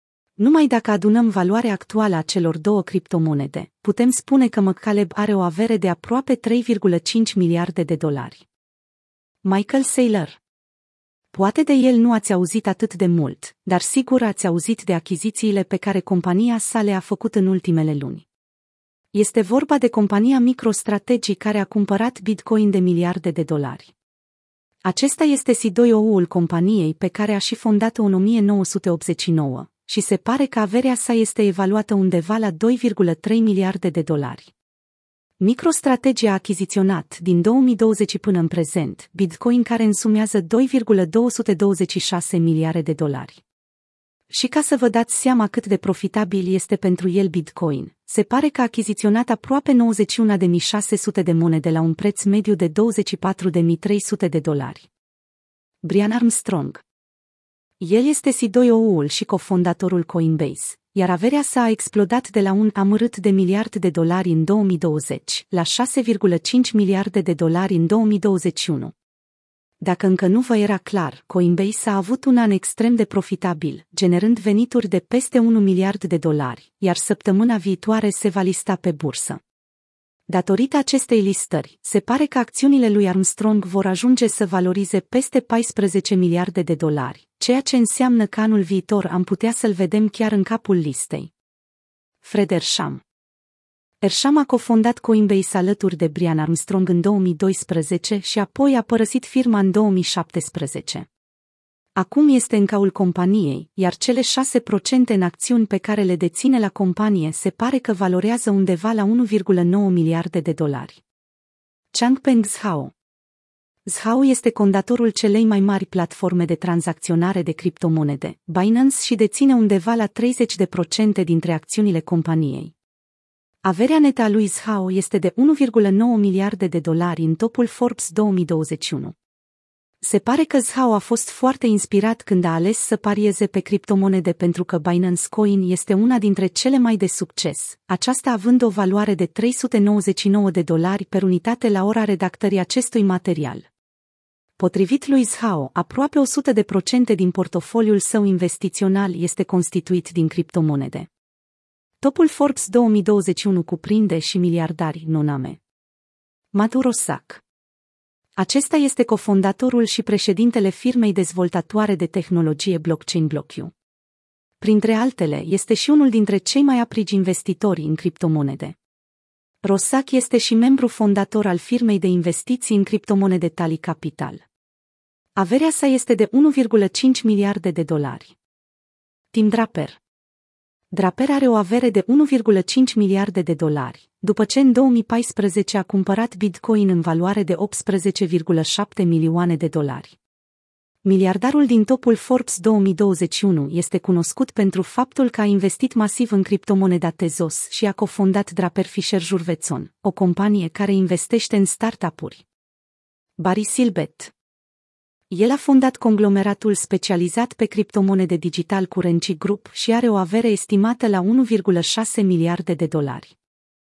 Numai dacă adunăm valoarea actuală a celor două criptomonede, putem spune că McCaleb are o avere de aproape 3,5 miliarde de dolari. Michael Saylor Poate de el nu ați auzit atât de mult, dar sigur ați auzit de achizițiile pe care compania sa le-a făcut în ultimele luni. Este vorba de compania MicroStrategy care a cumpărat Bitcoin de miliarde de dolari. Acesta este C2OU-ul companiei pe care a și fondat-o în 1989 și se pare că averea sa este evaluată undeva la 2,3 miliarde de dolari. MicroStrategy a achiziționat din 2020 până în prezent Bitcoin care însumează 2,226 miliarde de dolari. Și ca să vă dați seama cât de profitabil este pentru el Bitcoin, se pare că a achiziționat aproape 91.600 de monede la un preț mediu de 24.300 de dolari. Brian Armstrong El este C2OU-ul și cofondatorul Coinbase, iar averea sa a explodat de la un amărât de miliard de dolari în 2020 la 6,5 miliarde de dolari în 2021. Dacă încă nu vă era clar, Coinbase a avut un an extrem de profitabil, generând venituri de peste 1 miliard de dolari, iar săptămâna viitoare se va lista pe bursă. Datorită acestei listări, se pare că acțiunile lui Armstrong vor ajunge să valorize peste 14 miliarde de dolari, ceea ce înseamnă că anul viitor am putea să-l vedem chiar în capul listei. Fred Ersham Ersham a cofondat Coinbase alături de Brian Armstrong în 2012 și apoi a părăsit firma în 2017. Acum este în caul companiei, iar cele 6% în acțiuni pe care le deține la companie se pare că valorează undeva la 1,9 miliarde de dolari. Changpeng Zhao Zhao este condatorul celei mai mari platforme de tranzacționare de criptomonede, Binance și deține undeva la 30% dintre acțiunile companiei. Averea netă a lui Zhao este de 1,9 miliarde de dolari în topul Forbes 2021. Se pare că Zhao a fost foarte inspirat când a ales să parieze pe criptomonede pentru că Binance Coin este una dintre cele mai de succes, aceasta având o valoare de 399 de dolari per unitate la ora redactării acestui material. Potrivit lui Zhao, aproape 100% din portofoliul său investițional este constituit din criptomonede. Topul Forbes 2021 cuprinde și miliardari noname. Maduro Sac acesta este cofondatorul și președintele firmei dezvoltatoare de tehnologie blockchain BlockU. Printre altele, este și unul dintre cei mai aprigi investitori în criptomonede. Rosac este și membru fondator al firmei de investiții în criptomonede Tali Capital. Averea sa este de 1,5 miliarde de dolari. Tim Draper Draper are o avere de 1,5 miliarde de dolari, după ce în 2014 a cumpărat Bitcoin în valoare de 18,7 milioane de dolari. Miliardarul din topul Forbes 2021 este cunoscut pentru faptul că a investit masiv în criptomoneda Tezos și a cofondat Draper Fisher Jurvetson, o companie care investește în startup-uri. Barry Silbet el a fondat conglomeratul specializat pe criptomonede digital Currency Group și are o avere estimată la 1,6 miliarde de dolari.